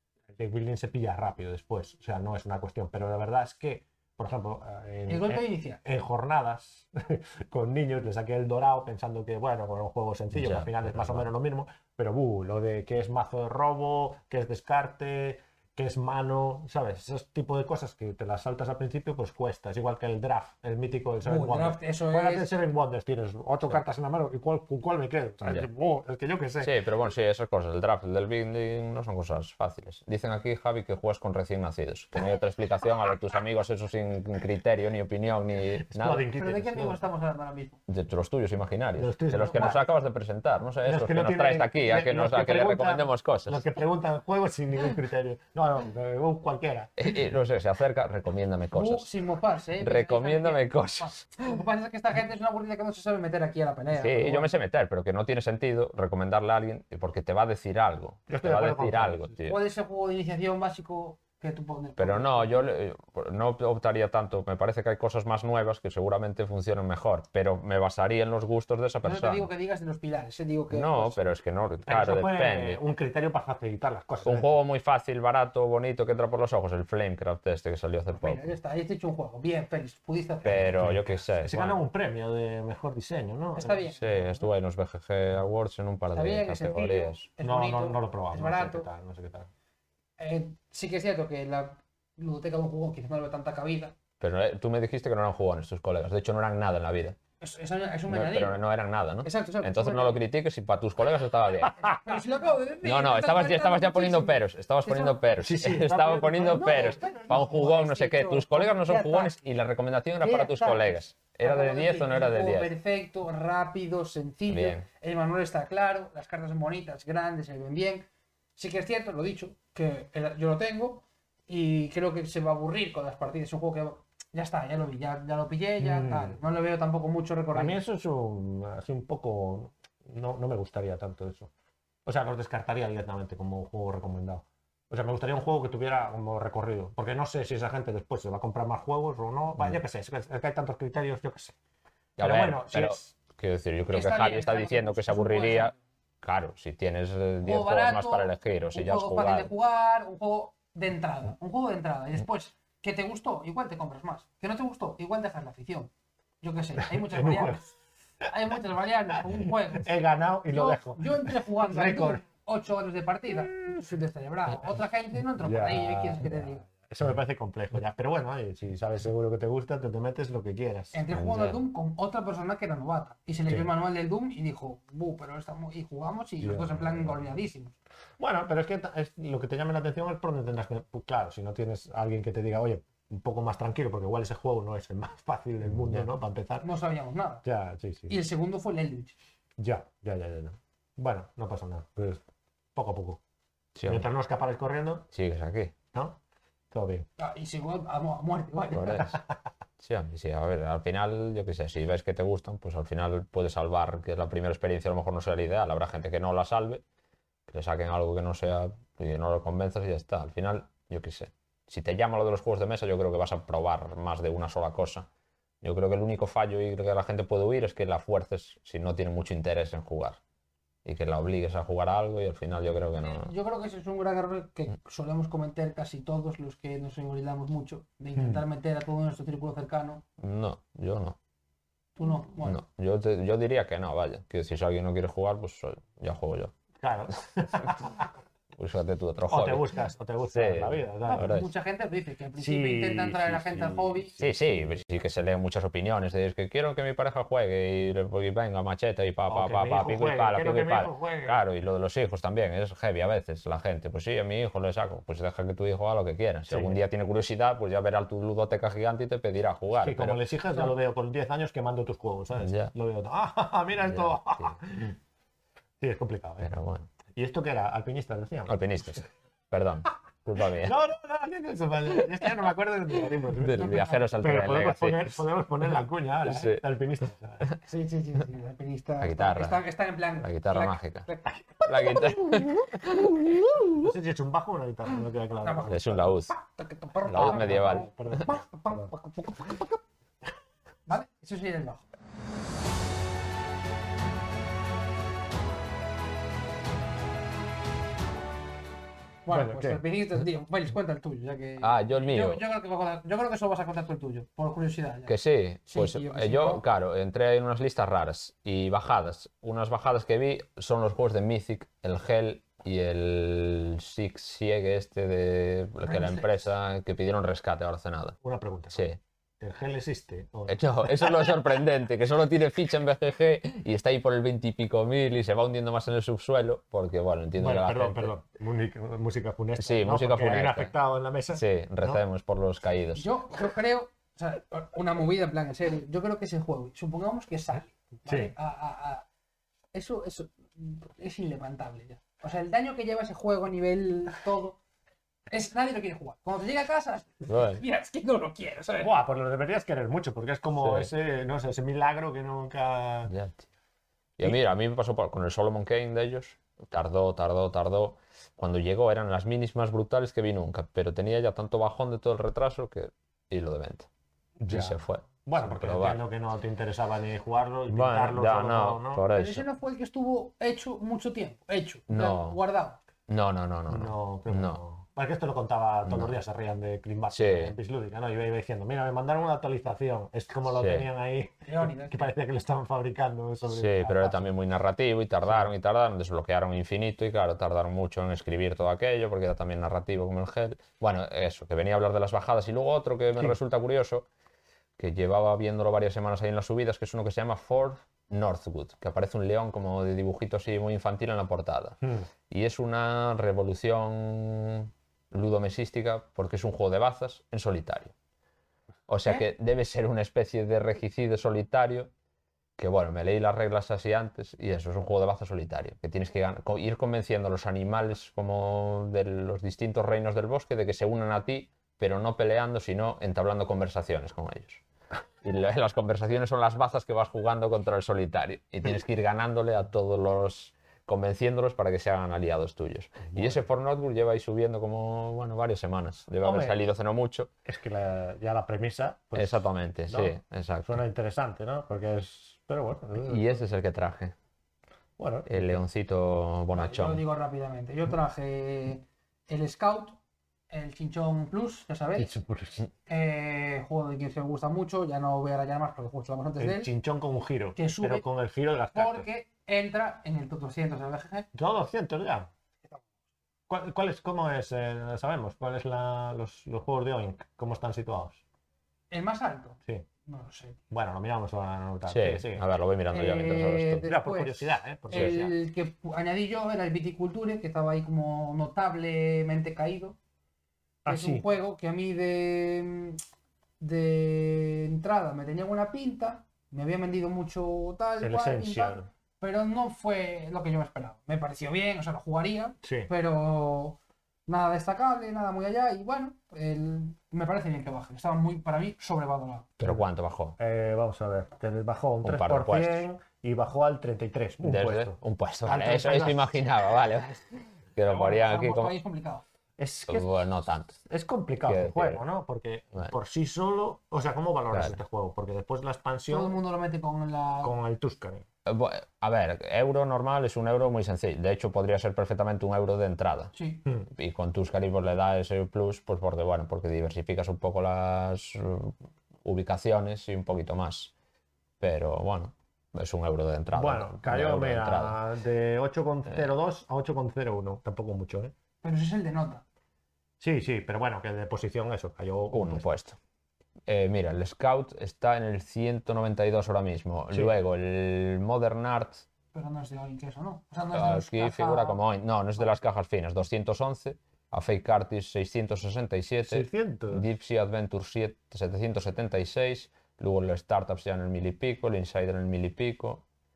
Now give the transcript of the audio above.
el deck building se pilla rápido después, o sea, no es una cuestión, pero la verdad es que, por ejemplo, eh, en, El golpe en- inicial. en jornadas con niños le saqué el dorado pensando que, bueno, con un juego sencillo, Ya, que al final es pero más o no. menos lo mismo, pero buh, lo de que es mazo de robo, que es descarte, que es mano, ¿sabes? Esos tipo de cosas que te las saltas al principio, pues cuesta, es igual que el draft, el mítico del Seven Uh, Wonders. draft, eso Juegas el es. Seven Wonders, tienes ocho Sí. cartas en la mano, ¿y cuál, con cuál me quedo? O sea, Ya. es, wow, es que yo qué sé. Sí, pero bueno, sí, esas cosas, el draft, el del building, no son cosas fáciles. Dicen aquí, Javi, que juegas con recién nacidos. Que no hay otra explicación a lo de tus amigos, eso sin criterio, ni opinión, ni Es nada. Flooding ¿Pero de Kittens, qué amigos ¿no? estamos hablando ahora mismo? De de los tuyos imaginarios, De los tuyos, de los ¿no? que nos Bueno. acabas de presentar, no sé, Los estos que que, no nos tienen- traes de aquí, a los que, nos, que a que le preguntan- recomendemos cosas. Los que preguntan juegos sin ningún criterio. No, no, eh, uh, cualquiera. Y- y eh, no sé, se acerca, recomiéndame Uh, cosas. sin mofarse, ¿eh? Recomiéndame cosas. Lo que pasa es que esta gente es una burrita que no se sabe meter aquí a la pelea. pero Sí, yo Ah, bueno. me sé meter, pero que no tiene sentido recomendarle a alguien porque te va a decir algo. Yo estoy Te de va a acuerdo con decir Javi, algo, sí, sí. tío. ¿Cuál es el juego de iniciación básico que tú pones? Pero no, yo le- eh, no optaría tanto. Me parece que hay cosas más nuevas que seguramente funcionan mejor, pero me basaría en los gustos de esa Yo no te digo persona. que digas de los pilares, eh, digo que. No, pues, pero es que no, Pero claro, eso fue depende. un criterio para facilitar las cosas. Un ¿eh? juego muy fácil, barato, bonito, que entra por los ojos, el Flamecraft este que salió hace poco. Mira, ya está, ahí te he hecho un juego. Bien, Félix, pudiste hacer. Pero yo qué sé. Se bueno, ganó un premio de mejor diseño, ¿no? Está bien. Sí, estuve en los BGG Awards en un par Está de bien, es sencillo. categorías. Es No, bonito, no, no lo probamos. Es No sé barato. qué tal, no sé qué tal. Eh, sí que es cierto que la ludoteca de un juego quizás no le da tanta cabida. Pero eh, tú me dijiste que no eran jugones tus colegas. De hecho, no eran nada en la vida. Es, es un- es un No- añadido. pero no eran nada, ¿no? Exacto, exacto. Entonces no lo critiques y para tus colegas estaba bien. Pero si lo acabo de decir. No, no, me estás estabas, ya- estabas ya faltando poniendo muchísimo. peros, estabas Eso- poniendo peros, Sí, sí, estaba estaba poniendo poniendo peros, peros. No, para un peros no, jugón, no sé qué, dicho, tus colegas no ya son está. jugones y la recomendación era Ya para tus está. colegas. ¿Era de Acabo 10 o no era de decir, 10? Perfecto, rápido, sencillo. Bien. El manual está claro, las cartas son bonitas, grandes, se ven bien. Sí que es cierto, lo dicho, que el- yo lo tengo y creo que se va a aburrir con las partidas. Es un juego que ya está, ya lo vi, ya, ya lo pillé, ya Mm. tal. No le veo tampoco mucho Para mí recorrido. eso es un, así un poco... No, no me gustaría tanto eso. O sea, los descartaría directamente como juego recomendado. O sea, me gustaría un juego que tuviera como recorrido. Porque no sé si esa gente después se va a comprar más juegos o no. Vale, Mm. yo qué sé, es que, es que hay tantos criterios, yo qué sé. A pero ver, bueno, si pero, es- quiero decir, yo creo Está que Javi bien, está está diciendo bien. que se Es un buen aburriría, ejemplo. claro, si tienes eh, 10 juego juegos más barato, para elegir o si un ya has juego fácil de jugado. jugar, un juego de entrada, un juego de entrada. Y después, que te gustó, igual te compras más. Que no te gustó, igual dejas la afición. Yo qué sé, hay muchas En un variables. Hay muchas variables, un juego. He ganado y yo, lo dejo. yo entré jugando al Récord. Doom ocho horas de partida, sin descelebrar. Otra gente no entró Ya, por ahí, ¿eh? ¿qué quieres que te ya. diga? Eso me parece complejo ya. Pero bueno, oye, si sabes seguro que te gusta, te, te metes lo que quieras. Entré jugando al Doom con otra persona que era novata. Y se leyó Sí. el manual del Doom y dijo, buh, pero estamos. Y jugamos y los Ya. dos en plan golpeadísimos. Bueno, pero es que ta- es- lo que te llama la atención es por donde tendrás que. pues claro, si no tienes a alguien que te diga, oye, un poco más tranquilo, porque igual ese juego no es el más fácil del mundo, Ya. ¿no? Para empezar. No sabíamos nada. Ya, sí, sí. Y el segundo fue el Eldritch. Ya, ya, ya, ya, ya. Bueno, no pasa nada. Pues, poco a poco. Sí, Mientras no escapares corriendo, sigues aquí, ¿no? Todo bien. Ah, Y llegó a, mu- a muerte, vaya. lo eres. Sí, a mí sí, a ver, al final, yo qué sé, si ves que te gustan, pues al final puedes salvar, que la primera experiencia a lo mejor no sea la ideal, habrá gente que no la salve, que le saquen algo que no sea, y no lo convenzas y ya está. Al final, yo qué sé, si te llama lo de los juegos de mesa, yo creo que vas a probar más de una sola cosa. Yo creo que el único fallo y que la gente puede huir es que la fuerces si no tiene mucho interés en jugar y que la obligues a jugar a algo y al final yo creo que no. Yo creo que ese es un gran error que solemos cometer casi todos los que nos engorilamos mucho, de intentar Hmm. meter a todo nuestro círculo cercano. No, yo no. Tú no, bueno. No, yo, te- yo diría que no, vaya. Que si alguien no quiere jugar, pues oye, ya juego yo. Claro. Búscate tú otro o te hobby. buscas, o te buscas Sí. la vida. Ah, ¿sabes? verdad es- mucha gente lo dice, que al principio Sí, intentan traer a la sí, gente sí. al hobby. Sí, sí, pues sí que se leen muchas opiniones. de, Es que quiero que mi pareja juegue y, le- y venga, machete y pa, O pa, que pa, mi pa, hijo pico juegue, y pala, quiero pico que y mi pala. hijo juegue. Claro, y lo de los hijos también, es heavy a veces la gente. Pues sí, a mi hijo le saco, pues deja que tu hijo haga lo que quiera. Si Sí. algún día tiene curiosidad, pues ya verá tu ludoteca gigante y te pedirá jugar. Sí, como pero- les hijas, ya lo veo con 10 años quemando tus juegos, ¿sabes? Ya. Lo veo, ¡ah, mira Ya, esto! sí, Sí, es complicado, ¿eh? pero bueno, ¿Y esto qué era? Alpinista, decíamos. alpinistas, perdón. Culpa mía. No, no, no, no, no, eso, vale. Es que ya no me acuerdo de dónde salimos. Del viajeros al Pero Tren podemos Legacy. poner, podemos poner la cuña ahora, Sí. ¿eh? Al pinista. ¿sabes? Sí, sí, sí, sí, la pianista La está- guitarra. Están, están en plan. La guitarra clac, mágica. clac. La guitarra. No sé si es un bajo o una guitarra, no queda Una claro. Ah, bajo. Es un laúd. La voz medieval. Perdón. ¿Vale? Eso sería el bajo. Bueno, Bueno, pues ¿qué? el vinito, tío. Vales, cuenta el tuyo, ya que. Ah, yo el mío. yo, yo creo que voy a contar- yo creo que solo vas a contar tú el tuyo, por curiosidad. ya. Que sí, Sí, pues tío, que eh, sí, yo, ¿no? claro, entré en unas listas raras y bajadas. Unas bajadas que vi son los juegos de Mythic, el Hell y el Six Siege este de que la Rainbow empresa que pidieron rescate ahora hace nada. Una pregunta. Sí. ¿El gel existe? o no? Eh, no, eso es lo sorprendente, que solo tiene ficha en BGG y está ahí por el 20 y pico mil y se va hundiendo más en el subsuelo, porque bueno, entiendo que Bueno, la perdón, gente- perdón. Música- Música funesta. Sí, ¿no? música Porque Hay un funesta. afectado en la mesa. Sí, recemos por los caídos. Yo, yo creo, o sea, una movida en plan, en serio, yo creo que ese juego, supongamos que sale, ¿vale? Sí. A- a- a- eso, eso es inlevantable ya. O sea, el daño que lleva ese juego a nivel todo, es nadie lo quiere jugar. Cuando te llega a casa, Bueno, mira, es que no lo quiero, ¿sabes? Buah, pues lo deberías querer mucho, porque es como Sí. Mm. ese, no sé, ese milagro que nunca. ya, tío. Y mira, a mí me pasó por- con el Solomon Kane de ellos. Tardó, tardó, tardó. Cuando llegó eran las minis más brutales que vi nunca, pero tenía ya tanto bajón de todo el retraso que... Y lo de venta. Ya. Y se fue. Bueno, Sin porque probar. entiendo que no te interesaba ni jugarlo, ni Bueno, pintarlo, ya solo no, no, por Pero eso. ese no fue el que estuvo hecho mucho tiempo, hecho, en No. plan, guardado. No, no, no, no. no, no. creo que no. no. Bueno, es que esto lo contaba todos No. los días, se rían de Clean Battle Sí. en Bislúdica, ¿no? Y iba, iba diciendo, mira, me mandaron una actualización, es como lo Sí. tenían ahí, Leónidas. que parecía que lo estaban fabricando. Sobre Sí, la pero era taza. también muy narrativo y tardaron y tardaron, desbloquearon infinito y claro, tardaron mucho en escribir todo aquello porque era también narrativo como el gel. Bueno, eso, que venía a hablar de las bajadas y luego otro que me Sí. resulta curioso, que llevaba viéndolo varias semanas ahí en las subidas, que es uno que se llama Ford Northwood, que aparece un león como de dibujito así muy infantil en la portada. Hmm. Y es una revolución ludomesística porque es un juego de bazas en solitario. O sea ¿Eh? que debe ser una especie de regicide solitario. Que bueno, me leí las reglas así antes y eso, es un juego de bazas solitario. Que tienes que gan- co- ir convenciendo a los animales como de los distintos reinos del bosque de que se unan a ti, pero no peleando, sino entablando conversaciones con ellos. Y la- las conversaciones son las bazas que vas jugando contra el solitario. Y tienes que ir ganándole a todos los. convenciéndolos para que se hagan aliados tuyos. Y ese For Northwood lleva ahí subiendo como, bueno, varias semanas. Debe haber Hombre. salido hace no mucho. Es que la- ya la premisa pues, Exactamente, ¿no? sí, exacto. suena interesante, ¿no? Porque es. Pero bueno. eh, Y ese es el que traje, Bueno, eh, el leoncito Yo lo bonachón. digo rápidamente. Yo traje el Scout, el Chinchón Plus, ya sabéis. dicho por eso. Eh, juego de quien se me gusta mucho, ya no voy a rayar más porque justo hablamos antes de El él. chinchón con un giro, Que sube pero con el giro de las cartas. Porque entra en el top 200 del BGG. Yo 200 ya. ¿Cuál, cuál es, ¿Cómo es? eh, sabemos cuál es la, los, los juegos de Oink, cómo están situados. El más alto. Sí. No lo sé. Bueno, lo miramos ahora en nota. Sí, Sigue, sigue. a ver, lo voy mirando yo mientras hablas Eh, tú. de- Mira, por después, curiosidad, ¿eh? Por curiosidad. El que pu- añadí yo era el Viticulture, que estaba ahí como notablemente caído. Ah, es sí. un juego que a mí de, mm, de entrada me tenía buena pinta, me habían vendido mucho tal, El cual, pim, pam, Essential. pero no fue lo que yo me esperaba. Me pareció bien, o sea, lo jugaría, Sí. pero nada destacable, nada muy allá. Y bueno, el- me parece bien que baje. Estaba muy, para mí, sobrevalorado. Pero ¿cuánto bajó? Eh, vamos a ver. te bajó un Un par de 3% y bajó al 33%. Un Desde- puesto. Un puesto, Al vale, eso, eso 32. imaginaba, vale. Que lo Pero bueno, ponían para aquí un como... país complicado. Es que es, Bueno, no tanto. es complicado Quiero el juego, decir- ¿no? Porque Vale. por sí solo. O sea, ¿cómo valoras Claro. este juego? Porque después la Todo el expansión mundo lo mete con la. con el Tuscany. Eh, bu- A ver, euro normal es un euro muy sencillo. De hecho, podría ser perfectamente un euro de entrada. Sí. Hmm. Y con tus caribos le da ese plus, pues porque, bueno, porque diversificas un poco las eh, ubicaciones y un poquito más. Pero bueno, es un euro de entrada. Bueno, un cayó euro de entrada. mira, de 8,02 a 8,01. Tampoco mucho, ¿eh? Pero ese es el de nota. Sí, sí, pero bueno, que de posición eso, cayó Un puesto. puesto. Eh, mira, el Scout está en el 192 ahora mismo. Sí. Luego, el Modern Art Pero no es de hoy, que eso no. O sea, no es de los Aquí caja- figura como hoy. No, no es de las cajas finas. 211. A Fake Artist 667. 600. Gypsy Adventure 7, 776. Luego los startups ya en el mil y pico. El Insider en el mil y pico.